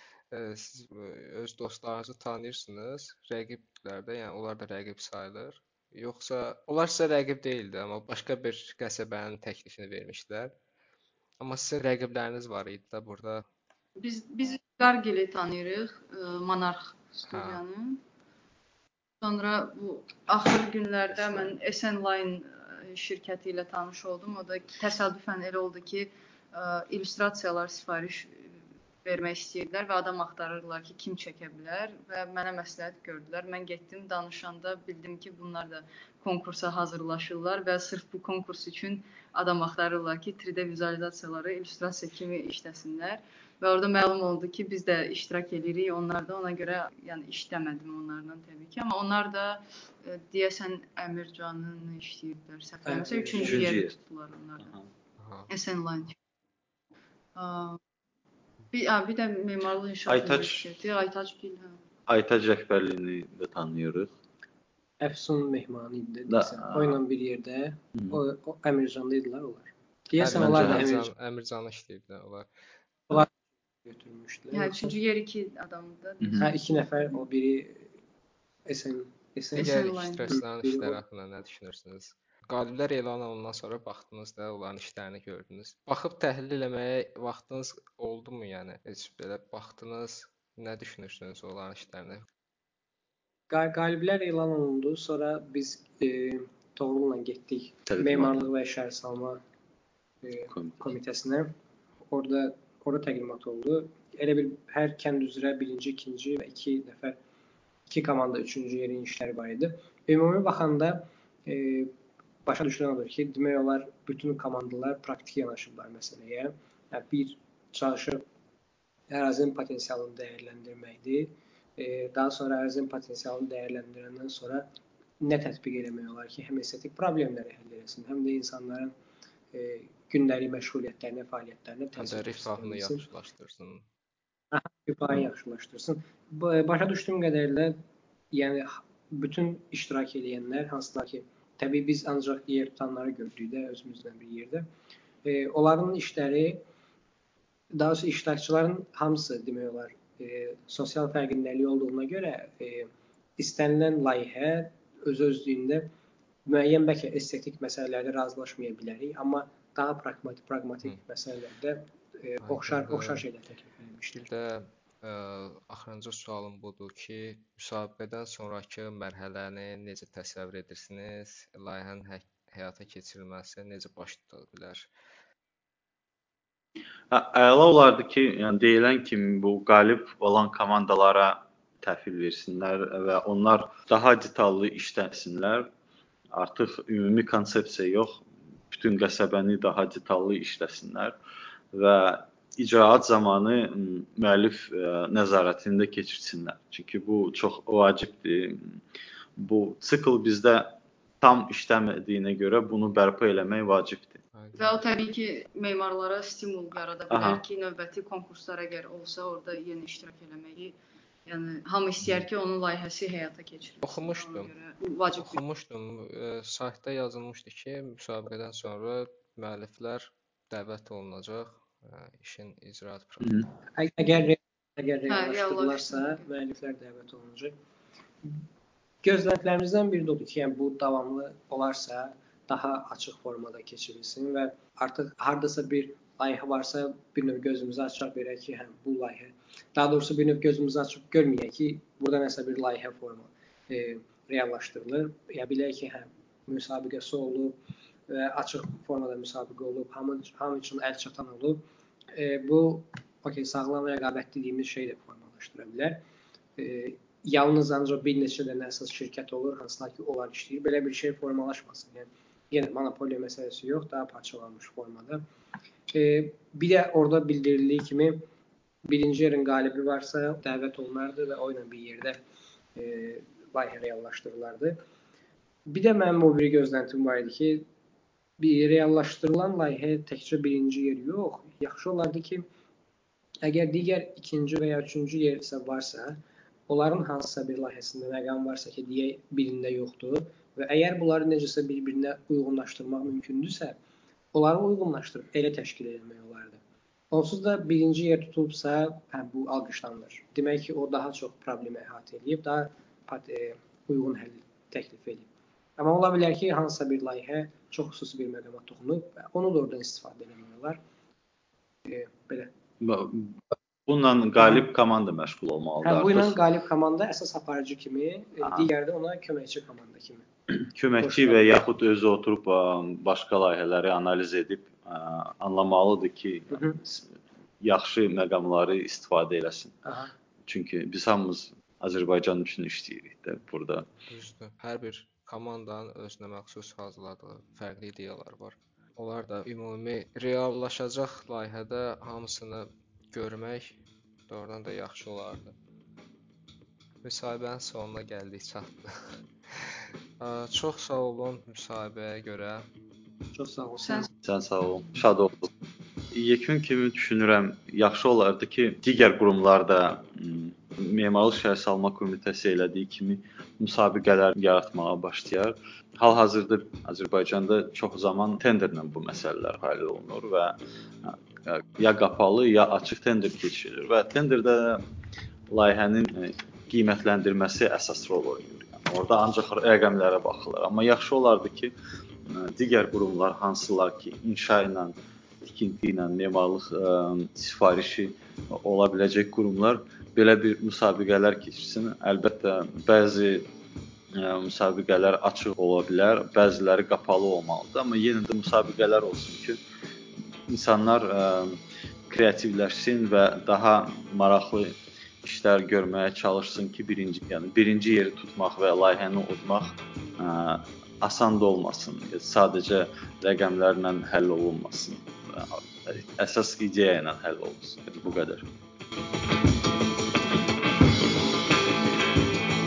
siz öz dostlarınızı tanıyırsınız, rəqiblər də, yəni onlar da rəqib sayılır. Yoxsa onlar sizə rəqib deyildi, amma başqa bir qəsəbənin təklifini vermişdilər. Amma sizin rəqibləriniz var idi də burada. Biz biz Qargili tanıyırıq, Monarx studiyanı. Sonra bu axır günlərdə mən SN Line şirkəti ilə tanış oldum. O da təsadüfən elə oldu ki, illüstrasiyalar sifariş vermək istəyirdilər və adam axtarırdılar ki, kim çəkə bilər və mənə məsləhət gördülər. Mən getdim, danışanda bildim ki, bunlar da konkursa hazırlaşırlar və sırf bu konkurs üçün adam axtarırlar ki, 3D vizualizasiyaları illüstrasiya kimi işləsinlər. Və orada məlum oldu ki, biz də iştirak edirik. Onlar da ona görə yəni işləmədim onlarla təbii ki, amma onlar da e, deyəsən Əmircanın işləyirdilər. Səhvləmirəmsə 3-cü yeri tutdular onlar da. SN Line. Bir, hə, bir də memarlıq inşaat Aytaç. universiteti, Aytaç Gil, hə. Aytac rəhbərliyini də tanıyırıq. Əfsun Mehmani idi desən. O ilə bir yerdə Hı. o, o Əmircanda idilər onlar. Deyəsən Əmircan, onlar da Əmircan. Əmircan Əmircan, Əmircanı işləyirdilər onlar. Götürmüşdülər. Yoxsa- üçüncü yer iki adamdı. Hə, iki nəfər, o biri SN SN Biri işləri haqqında nə düşünürsünüz? Qaliblər elan olundan sonra baxdınız da, onların işlərini gördünüz. Baxıb təhlil eləməyə vaxtınız oldumu, yəni? Heç belə baxdınız, nə düşünürsünüz onların işlərinə? Qa- Qaliblər elan olundu. Sonra biz e, Toğrul'la getdik Memarlıq və Şəhərsalma e, Komitə. komitəsinə. Orada orada təqdimat oldu. Elə bir hər kənd üzrə birinci, ikinci və iki nəfər iki komanda üçüncü yerin işləri var idi. Ümumi baxanda e, başa düşülən odur ki, demək olar bütün komandalar praktik yanaşıblar məsələyə. Yəni bir çalışıb ərazinin potensialını dəyərləndirməkdir. E, daha sonra ərazinin potensialını dəyərləndirəndən sonra nə tətbiq etmək olar ki, həm estetik problemləri həll etsin, həm də insanların e, gündəlik məşğuliyyətlərinə, fəaliyyətlərinə Həm də təsir rifahını yaxşılaşdırsın. rifahı yaxşılaşdırsın. Bu- Başa düşdüyüm qədərilə, yəni bütün iştirak edənlər hansılar ki, təbii biz ancaq yer tutanları gördük də özümüzlə bir yerdə. E, onların işləri daha doğrusu iştirakçıların hamısı demək olar e, sosial fərqindəliyi olduğuna görə e, istənilən layihə öz özlüyündə müəyyən bəlkə estetik məsələlərdə razılaşmaya bilərik, amma daha praqmatik, praqmatik Hı. məsələlərdə e, oxşar oxşar şeylər təklif edilmişdir. Də ə, axırıncı sualım budur ki, müsabiqədən sonrakı mərhələni necə təsəvvür edirsiniz? Layihənin hə həyata keçirilməsi necə baş tuta bilər? Hə, əla olardı ki, yəni deyilən kimi bu qalib olan komandalara təhvil versinlər və onlar daha detallı işləsinlər. Artıq ümumi konsepsiya yox, bütün qəsəbəni daha detallı işləsinlər və icraat zamanı müəllif nəzarətində keçirsinlər. Çünki bu çox vacibdir. Bu sikl bizdə tam işləmədiyinə görə bunu bərpa eləmək vacibdir. Və o təbii ki, memarlara stimul yarada bilər Aha. ki, növbəti konkurslar əgər olsa, orada yenə iştirak eləməyi, yəni hamı istəyər ki, onun layihəsi həyata keçirilsin. Oxumuşdum. Vacib. Oxumuşdum, ə, saytda yazılmışdı ki, müsabiqədən sonra müəlliflər dəvət olunacaq ə, işin icraat prosesi. Ə- Əgər əgər Hə, reallaşdırılarsa, müəlliflər dəvət olunacaq. Gözləntilərimizdən biri də odur ki, yəni bu davamlı olarsa, daha açıq formada keçirilsin və artıq hardasa bir layihə varsa, bir növ gözümüzü açaq verək ki, hə bu layihə. Daha doğrusu bir növ gözümüzü açıb görməyək ki, burada nəsə bir layihə forma e, reallaşdırılır. Ya bilək ki, hə müsabiqəsi olub və açıq formada müsabiqə olub, hamı hamı üçün əl çatan olub. E, bu okey sağlam rəqabət dediyimiz şey də formalaşdıra bilər. E, yalnız ancaq bir neçə dənə əsas şirkət olur, hansılar ki, onlar işləyir. Belə bir şey formalaşmasın. Yəni yenə monopoliya məsələsi yox, daha parçalanmış formada. E, bir də orada bildirildiyi kimi birinci yerin qalibi varsa dəvət olunardı və o ilə bir yerdə e, layihə reallaşdırılardı. Bir də mənim o bir gözləntim var idi ki, bir reallaşdırılan layihə təkcə birinci yer yox, yaxşı olardı ki, əgər digər ikinci və ya üçüncü yer isə varsa, onların hansısa bir layihəsində məqam varsa ki, digər birində yoxdur və əgər bunları necəsə bir-birinə uyğunlaşdırmaq mümkündürsə, onları uyğunlaşdırıb elə təşkil etmək olardı. Onsuz da birinci yer tutulubsa, hə bu alqışlanır. Demək ki, o daha çox problemi əhatə edib, daha e, uyğun həll təklif edib. Amma ola bilər ki, hansısa bir layihə çox xüsusi bir məqama toxunub onu da oradan istifadə etmək olar. E, belə. Bununla qalib komanda məşğul olmalıdır. Hə, bu ilə qalib komanda əsas aparıcı kimi, e, Aha. digəri də ona köməkçi komanda kimi. köməkçi və yaxud özü oturub başqa layihələri analiz edib anlamalıdır ki, Hı -hı. yaxşı məqamları istifadə eləsin. Aha. Çünki biz hamımız Azərbaycan üçün işləyirik də burada. Düzdür. Hər bir komandanın özünə məxsus hazırladığı fərqli ideyalar var. Onlar da ümumi reallaşacaq layihədə hamısını görmək doğrudan da yaxşı olardı. Müsahibənin sonuna gəldik, çatdıq. Çox sağ olun müsahibəyə görə. Çox sağ ol. Sən, Sən sağ ol. Şad oldum. Yekun kimi düşünürəm, yaxşı olardı ki, digər qurumlar da Memarlıq Şəhər Salma Komitəsi elədiyi kimi müsabiqələr yaratmağa başlayar. Hal-hazırda Azərbaycanda çox zaman tenderlə bu məsələlər həll olunur və ya qapalı, ya açıq tender keçirilir və tenderdə layihənin qiymətləndirməsi əsas rol oynayır. Yəni orada ancaq rəqəmlərə baxılır. Amma yaxşı olardı ki, digər qurumlar hansılar ki, inşa ilə, tikinti ilə, memarlıq ə, e, sifarişi ola biləcək qurumlar belə bir müsabiqələr keçirsin. Əlbəttə bəzi ə, müsabiqələr açıq ola bilər, bəziləri qapalı olmalıdır, amma yenə də müsabiqələr olsun ki, insanlar ə, kreativləşsin və daha maraqlı işlər görməyə çalışsın ki, birinci, yəni birinci yeri tutmaq və layihəni udmaq ə, asan da olmasın. Sadəcə rəqəmlərlə həll olunmasın. Əsas ideya ilə həll olunsun. Bu qədər.